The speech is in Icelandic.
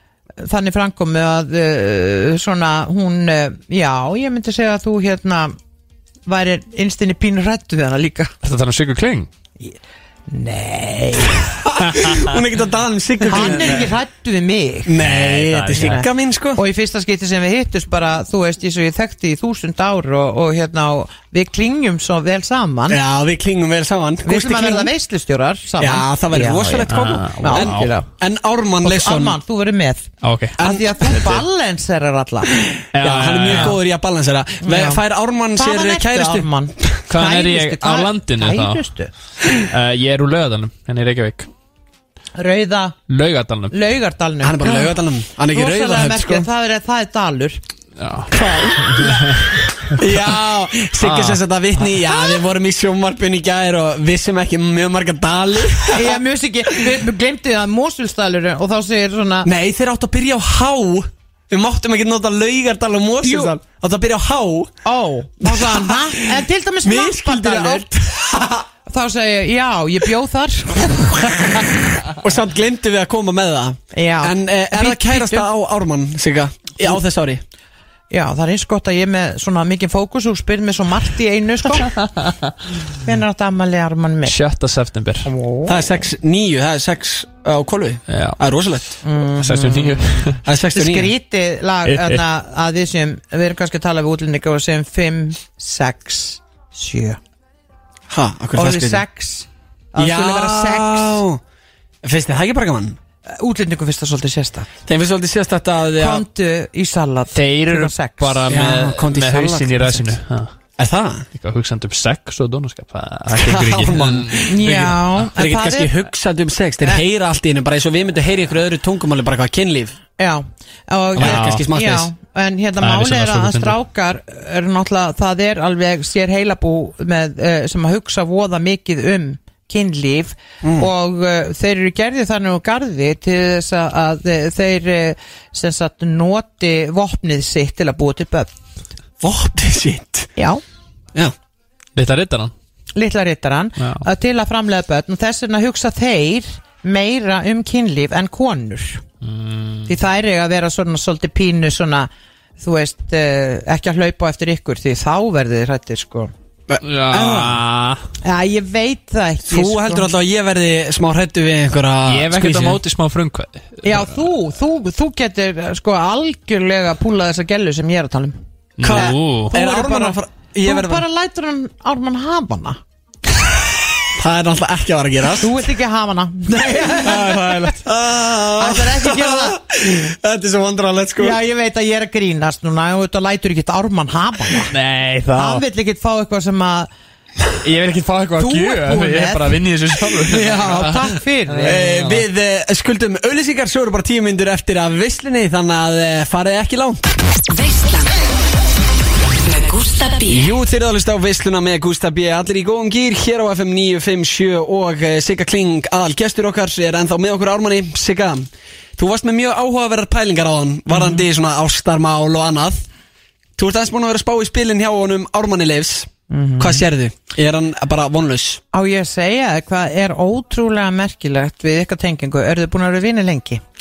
þannig framkomi að uh, svona hún uh, já, ég myndi segja að þú hérna væri innstinni pínur hrættu við hana líka Þetta tala um Sigur Kling Nei, Hún er ekkert að tala um Sigga hann mín. er ekki hrættu við mig Nei, þetta er Sigga mín, sko og í fyrsta skipti sem við hittust bara, þú veist, ég svo ég þekkti í þúsund ár og, og hérna, og við klingjum svo vel saman Já, við klingum vel saman við Gústi ætlum að verða Kling. veislustjórar saman Já, það væri Já, já. rosalegt kombo Já, En, algjörlega. en Ármann Leifsson Alman, þú verður með Á, ok af því að þú balanserar alla Já, hann er mjög góður í að balansera Ve- Já. Fær Ármann sér eh, Hvaðan ertu, kæristu Ármann? Hvaðan er Kærustu, ég? Á hvað- landinu þá? Kærustu Uh, Ég er úr Laugadalnum, henni er Reykjavík Rauða Laugadalnum Laugardalnum Hann er bara laugadalum Hann er ekki Rosalega rauðahöfn, sko merkilegt, það er, það er dalur Já, Já, Siggi Ah. sem þetta vitni Já, við vorum í sjónvarpinu í gær og vissum ekki mjög marga dali Ég mjög ekki, við við glemdi það Mósulsdalur og þá segir svona Nei, þeir áttu að byrja á H Við máttum ekki nota laugardal og mósinsal Áttu að byrja á H Ó, þá sagði hann, hæ? En til dæmis Lampardalur Misskildir Þá segi ég, já, ég bjóð þar Og samt glemdu við að koma með það Já. En eh, er það Bíddu, kærasta á Ármann, Sigga? Já, á þess ári Já, það er eins gott að ég er með svona mikið fókus og spyr með svo margt í einu sko Hvernig átt ammali armann mig? 7. september Það er 6-9, það er 6 á kolvi Já. Mm. Það er rosalegt 69 Það er 69 skrítið lag Eh, öðna, að við sem, við erum kannski að tala við útlendinga og segjum 5, 6, 7 Ha, og akkur við það skriði 6 að það skulle vera Finnst þið það ekki bara gaman? 6 útlendingu finnst það svolítið sérstakt Þeim finnst svolítið síðast þetta að að- komdu í salat Þeir eru klukkan sex. bara Já, með, komdu í með salat hausin í klukkan ræsinu sex. Ha, Er það? Eitthvað hugsandi um sex og dónaskap Það það gengur ekki Ármann. já, Þeir er en ekkert kannski hugsandi um sex Þeir heyra allt í hennu bara eins og við myndum heyra í ykkur öðru tungumáli bara hvað kynlíf já, og, væri kannski smá já, spes. en hérna Það er málið vissulega er að svolítið. strákar er náttúrulega, það er alveg sér heilabú með, eh, sem að hugsa voða mikið um kynlíf og uh, þeir eru gerðið þannig og garði til þess að, að eh, þeir uh, sem sagt noti vopnið sitt til að búa til böf Vopni sitt já, Já Lita rittaran litla rittaran Já. að til að framlega börn og þess vegna hugsa þeir meira um kynlíf en konur Mm. því það er eiga að vera svona svolítið pínu svona þú veist, uh, ekki að hlaupa á eftir ykkur því þá verðið þið hrættir sko Já Já, ég veit það ekki Þú sko. heldur alltaf að ég verði smá hrættu við einhverja Ég hef ekkert á skvísu. móti smá frumkvæði Já, þú, þú, þú getur eh, sko algjörlega púlað þessa gellu sem ég er að tala um Nú Þú Er eru Ármann bara- að fara- Þú Ég verð- bara lætur hann Ármann hafa hana Það er alltaf ekki að vera að gera Þú vilt ekki hafa hana Ah. Ætlar ekki að gera það? Þetta er svo vandrarlegt sko Já, ég veit að ég er að grínast núna og þetta lætur ekki Ármann hafa hana Nei, Hann það vill ekki fá eitthvað sem að Ég vil ekki fá eitthvað Þú að ert gjöf búin Ég með. er bara að vinna í þessu sjálfur Já, takk fyrir Eh, Við eh, skuldum auðlýsingar Svo eru bara tíu myndir eftir af vislinni Þannig að eh, farið ekki langt Veislan Með Gústa B Jú, þeir eru að hlusta á visluna með Gústa B Allir í góðum gýr hér á FM 957 Og eh, Sigga Kling, aðal gestur okkar Er ennþá með okkur Ármanni Sigga, þú varst með mjög áhugaverðar pælingar á hann Varandi svona ástarmál og annað Þú ert aðeins búin að vera að spá í spilin hjá honum Ármanni Leifs Hvað sérðu? Er hann bara vonlaus? Á ég að segja þér hvað er ótrúlega merkilegt við ykkar tengingu, eru þið búin að vera vinni lengi?